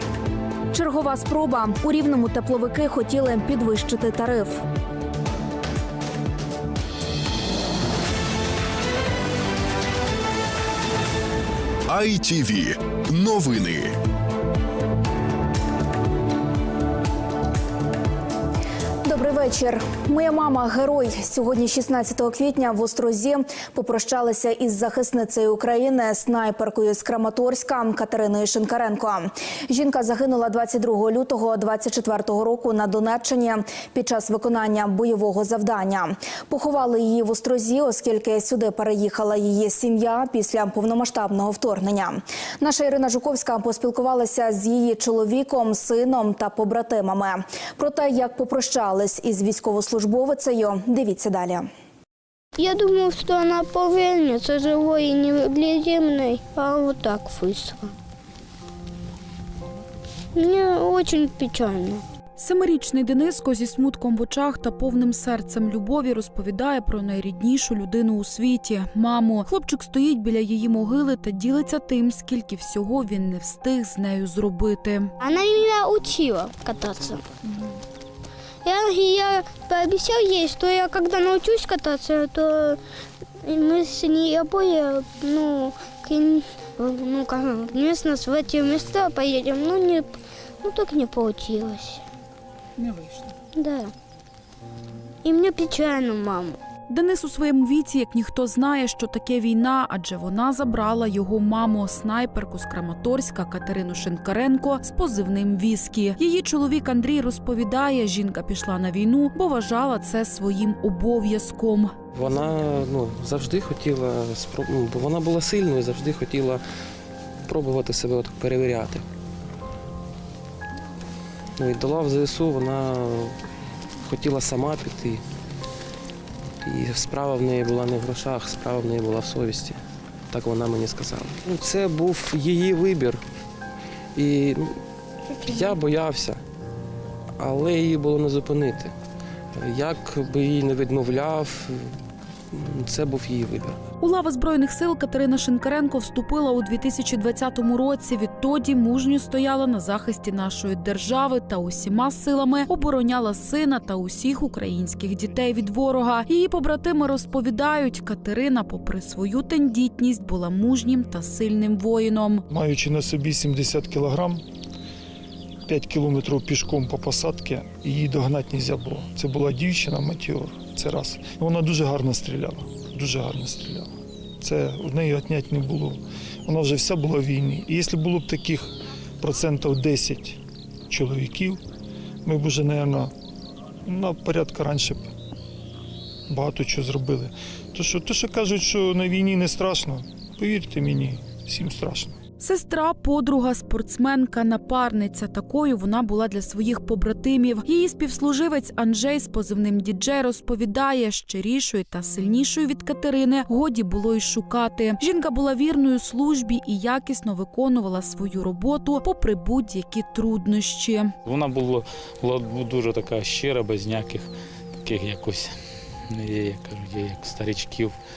Чергова спроба у рівному тепловики хотіли підвищити тариф. ITV. Новини. Вечір. Моя мама герой. Сьогодні, 16 квітня, в Острозі попрощалися із захисницею України снайперкою з Краматорська Катериною Шинкаренко. Жінка загинула 22 лютого 24 року на Донеччині під час виконання бойового завдання. Поховали її в Острозі, оскільки сюди переїхала її сім'я після повномасштабного вторгнення. Наша Ірина Жуковська поспілкувалася з її чоловіком, сином та побратимами. Про те, як попрощались із військовослужбовицею, дивіться далі. Я думал, что она повернется живой и невредимой, а вот так быстро. Мне очень печально. Семирічний Дениско зі смутком в очах та повним серцем любові розповідає про найріднішу людину у світі маму. Хлопчик стоїть біля її могили та ділиться тим, скільки всього він не встиг з нею зробити. Она меня учила кататься. Я, пообещал ей, что я когда научусь кататься, то мы с ней обои, ну, к, ну, как, вместо нас в эти места поедем. Ну, не, ну, так не получилось. Не вийшло. Да. И мне печально, мама. Денис у своєму віці, як ніхто знає, що таке війна, адже вона забрала його маму, снайперку з Краматорська Катерину Шинкаренко з позивним Віскі. Її чоловік Андрій розповідає, жінка пішла на війну, бо вважала це своїм обов'язком. Вона ну, завжди хотіла ну, бо вона була сильною, завжди хотіла пробувати себе от перевіряти. Ну, і до лав ЗСУ вона хотіла сама піти. І справа в неї була не в грошах, справа в неї була в совісті. Так вона мені сказала. Ну, це був її вибір. І я боявся, але її було не зупинити. Як би їй не відмовляв, це був її вибір. У лави збройних сил Катерина Шинкаренко вступила у 2020 році. Відтоді мужньо стояла на захисті нашої держави та усіма силами обороняла сина та усіх українських дітей від ворога. Її побратими розповідають, Катерина, попри свою тендітність, була мужнім та сильним воїном. маючи на собі 70 кілограм, 5 кілометрів пішком по посадці, її догнати не можна було. Це була дівчина матіор. Це раз. Вона дуже гарно стріляла. Дуже гарно стріляла. Це у неї отнять не було. Вона вже вся була в війні. І якщо було б таких процентів 10 чоловіків, ми б вже, мабуть, на порядку раніше б багато чого зробили. То що, то, що кажуть, що на війні не страшно, повірте мені, всім страшно. Сестра, подруга, спортсменка, напарниця. Такою вона була для своїх побратимів. Її співслуживець Анджей з позивним діджей розповідає, щирішою та сильнішою від Катерини годі було й шукати. Жінка була вірною службі і якісно виконувала свою роботу, попри будь-які труднощі. Вона була, була дуже така щира, без ніяких таких якось, не є, як кажуть, як старичків,